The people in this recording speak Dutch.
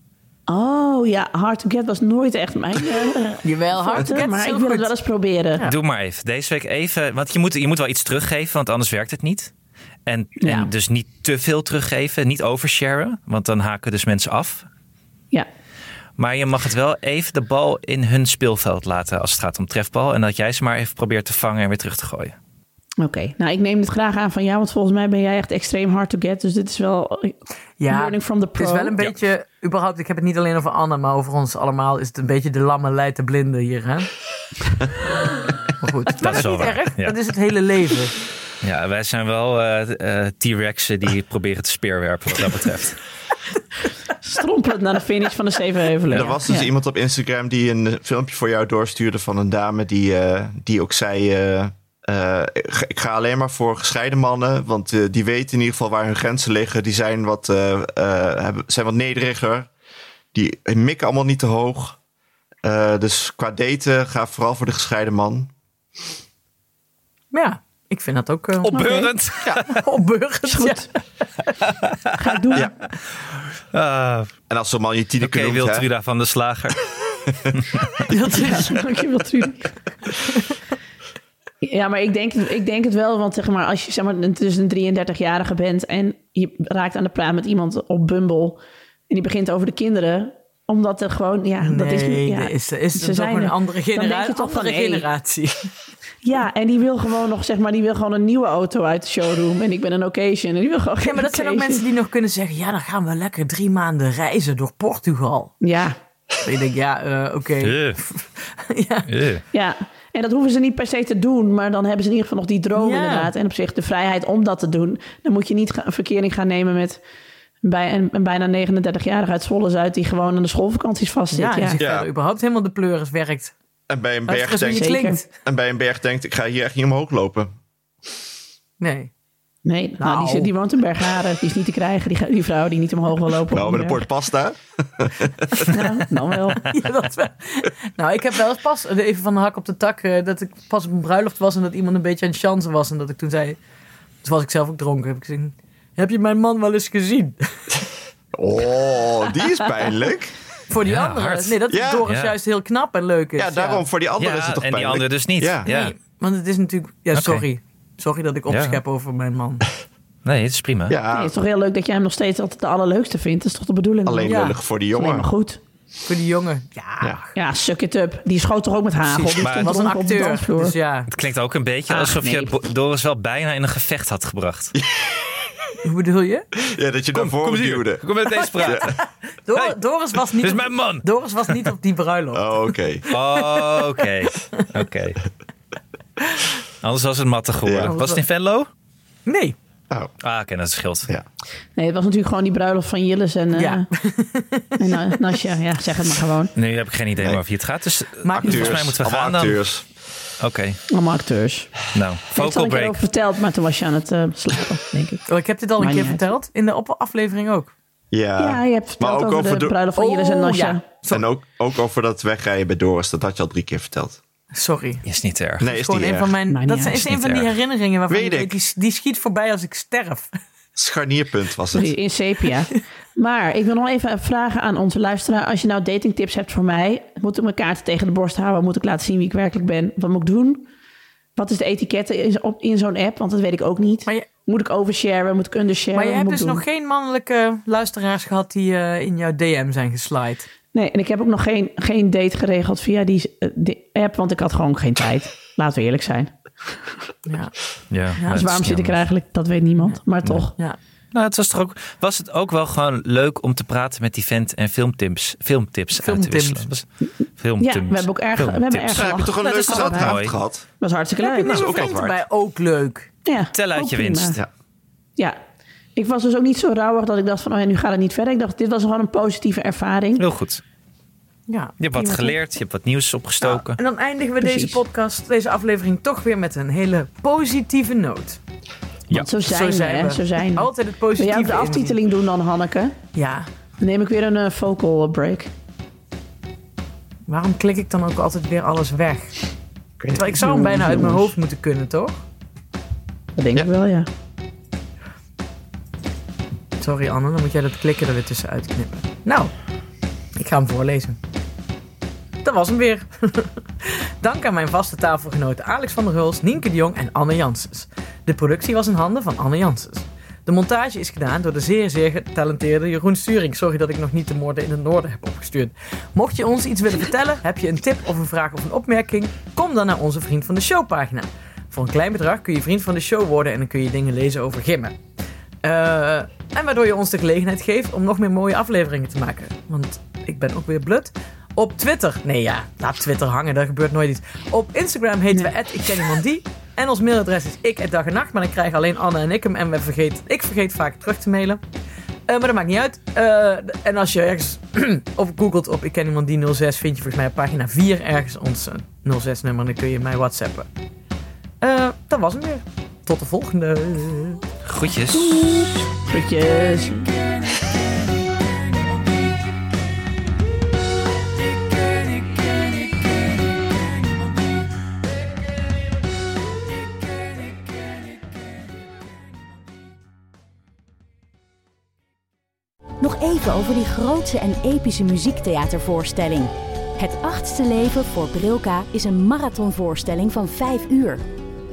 Oh ja, Hard to Get was nooit echt mijn. eh, Jawel, hard to get maar ik wil het wel eens proberen. Ja. Doe maar even. Deze week even. Want je moet, je moet wel iets teruggeven, want anders werkt het niet. En, Ja. en dus niet te veel teruggeven, niet oversharen, want dan haken dus mensen af. Ja. Maar je mag het wel even de bal in hun speelveld laten als het gaat om trefbal. En dat jij ze maar even probeert te vangen en weer terug te gooien. Oké, nou ik neem het graag aan van jou, want volgens mij ben jij echt extreem hard to get. Dus dit is wel Ja, learning from the het pro. is wel een beetje, überhaupt, ik heb het niet alleen over Anne, maar over ons allemaal is het een beetje de lamme leidt de blinde hier, hè? maar goed, dat, Dat is is wel niet waar, erg. ja. Dat is het hele leven. Ja, wij zijn wel eh, eh, T-Rexen die proberen te speerwerpen wat dat betreft. Strompelend naar de finish van de Zevenheuvelen. Er was dus Ja. iemand op Instagram die een filmpje voor jou doorstuurde van een dame die, eh, die ook zei... eh, ik ga- ik ga alleen maar voor gescheiden mannen, want eh, die weten in ieder geval waar hun grenzen liggen. Die zijn wat, eh, eh, hebben, zijn wat nederiger. Die mikken allemaal niet te hoog. Eh, dus qua daten ga vooral voor de gescheiden man. Maar ja, ik vind dat ook uh, Opbeurend. opbeurend. Is goed. Ga ik doen. Ja. Ah, En als zo'n man je Tineke noemt, hè, Wiltruda van de Slager. Ja, dankjewel, Trudy. Ja, maar ik denk, ik denk het wel, want zeg maar, als je zeg maar, dus een 33-jarige bent en je raakt aan de praat met iemand op Bumble en die begint over de kinderen, omdat er gewoon, ja, dat is Nee, ja, dat is, is ze toch zijn een er. andere, Dan denk je genera toch van, andere nee. generatie. ja, en die wil gewoon nog, zeg maar, die wil gewoon een nieuwe auto uit de showroom en ik ben een occasion en die wil gewoon Ja, maar dat zijn ook mensen die nog kunnen zeggen... ja, dan gaan we lekker drie maanden reizen door Portugal. Ja, En ik denk, ja, eh, oké. Ja. Ja, en dat hoeven ze niet per se te doen, maar dan hebben ze in ieder geval nog die droom Ja. inderdaad. En op zich de vrijheid om dat te doen. Dan moet je niet een verkering gaan nemen met bij een, een bijna 39-jarige uit Zwolle-Zuid... die gewoon aan de schoolvakanties vastzit. Ja, Ja, Ja. überhaupt helemaal de pleuris werkt. en bij een, berg denkt, en bij een berg denkt, ik ga hier echt niet omhoog lopen. Nee. Nee, nou, die, Nou. zit- die woont in Bergharen. Die is niet te krijgen, die, die vrouw die niet omhoog wil lopen. Nou, met een berg. bord pasta. Nou, dan wel. Ja, dat wel. Nou, ik heb wel eens pas, even van de hak op de tak... eh, dat ik pas op een bruiloft was en dat iemand een beetje aan het chansen was. En dat ik toen zei... Toen was ik zelf ook dronken. Heb ik gezegd, heb je mijn man wel eens gezien? Oh, die is pijnlijk. Voor die Ja, andere. hard. Nee, dat is Ja. Doris juist heel knap en leuk is. Ja, daarom, voor die andere is het toch en die pijnlijk? andere dus niet. Ja. Ja. Nee, want het is natuurlijk... Ja, sorry. Sorry dat ik opschep over mijn man. Nee, het is prima. Ja, Nee, het is toch heel leuk dat jij hem nog steeds altijd de allerleukste vindt. Dat is toch de bedoeling? alleen Ja. lullig voor die jongen. maar goed. Voor die jongen. Ja, Ja. Ja, suck it up. Die schoot toch ook met hagel? precies. Die Maar- was een op acteur. Dus ja, Het klinkt ook een beetje Ah, alsof je nee. Doris wel bijna in een gevecht had gebracht. hoe bedoel je? Ja, dat je daarvoor duwde. Kom met deze praten. Dor- Hey, Doris was niet Dit is op- mijn man. Doris was niet op die bruiloft. Oh, oké. Oh, oké. Oké. Anders was het matte geworden. Ja. Was het in Venlo? Nee. Oh, Ah, oké, dat scheelt. ja. Nee, het was natuurlijk gewoon die bruiloft van Jillis en, eh Ja. en Na- Nasja. Ja, zeg het maar gewoon. Nu heb ik geen idee Nee. je het gaat. Dus Maar Acteurs. volgens mij moeten we gaan dan. acteurs. Oké, Allemaal acteurs. nou, Ik vocal keer break. over verteld, maar toen was je aan het eh, slapen, denk ik. Oh, ik heb dit al een keer verteld. In de aflevering ook. Ja. ja, je hebt verteld maar ook over, over de de- bruiloft van Jillis en Nasja. ja. En ook, ook over dat wegrijden bij Doris. Dat had je al drie keer verteld. Sorry. Is niet erg. Nee, Dat is is gewoon niet een erg. van mijn. Dat is, een van die herinneringen waarvan Weet ik ik. weet, die, die schiet voorbij als ik sterf. Scharnierpunt was het. In sepia. Maar ik wil nog even vragen aan onze luisteraar. Als je nou datingtips hebt voor mij, moet ik mijn kaarten tegen de borst houden? Moet ik laten zien wie ik werkelijk ben? Wat moet ik doen? Wat is de etikette in, zo'n app? Want dat weet ik ook niet. Maar je, Moet ik oversharen? Moet ik undersharen? maar je hebt dus nog geen mannelijke luisteraars gehad die eh, in jouw DM zijn geslide. Nee, en ik heb ook nog geen, geen date geregeld via die, eh, die app, want ik had gewoon geen tijd. Laten we eerlijk zijn. Ja. Ja, Dus dat Dus waarom zit ik er eigenlijk? Dat weet niemand. Maar toch. ja. Nou, het was toch ook, was het ook wel gewoon leuk om te praten met die vent en filmtips, filmtips uit te Filmtips. wisselen. Was- Ja, Filmtips. we hebben ook erg, we hebben Filmtips. erg Daar heb je toch een gelachen. leuke Dat avond gehad? was hartstikke leuk. niet is een ook? Ook leuk. Ja, Tel uit ook je prima. winst. Ja. Ja. Ik was dus ook niet zo rauwig dat ik dacht van, oh ja, nu gaat het niet verder. Ik dacht, dit was gewoon een positieve ervaring. Heel goed. Ja. Je hebt wat geleerd, je hebt wat nieuws opgestoken. En dan eindigen we Precies. deze podcast, deze aflevering, toch weer met een hele positieve noot. Want zo zijn, we, hè. Zo zijn we. Altijd het Wil positieve jij ook de aftiteling doen dan, Hanneke? Ja. Dan neem ik weer een eh, vocal break. Waarom klik ik dan ook altijd weer alles weg? Terwijl ik zou hem bijna uit mijn hoofd moeten kunnen, toch? Dat denk Ja. ik wel, ja. Sorry Anne, dan moet jij dat klikken er weer tussenuit knippen. Nou, ik ga hem voorlezen. Dat was hem weer. Dank aan mijn vaste tafelgenoten Alex van der Hulst, Nienke de Jong en Anne Janssens. De productie was in handen van Anne Janssens. De montage is gedaan door de zeer, zeer getalenteerde Jeroen Sturing. Sorry dat ik nog niet de moorden in het noorden heb opgestuurd. Mocht je ons iets willen vertellen, heb je een tip of een vraag of een opmerking, kom dan naar onze Vriend van de Show pagina. Voor een klein bedrag kun je vriend van de show worden en dan kun je dingen lezen over gimmen. Eh, en waardoor je ons de gelegenheid geeft om nog meer mooie afleveringen te maken. Want ik ben ook weer blut. Op Twitter, nee ja, laat Twitter hangen, daar gebeurt nooit iets. Op Instagram heten we ik ken iemand die. En ons mailadres is ik dag en nacht, maar dan krijgen alleen Anne en ik hem. En we vergeet, ik vergeet vaak terug te mailen. Eh, maar dat maakt niet uit. Eh, en als je ergens op googelt op ik ken iemand die 06, vind je volgens mij op pagina 4 ergens ons eh, 06 nummer. En dan kun je mij whatsappen. Eh, dat was hem weer. Tot de volgende. Groetjes. Groetjes. Nog even over die grootse en epische muziektheatervoorstelling. Het achtste leven voor Brilka is een marathonvoorstelling van 5 uur.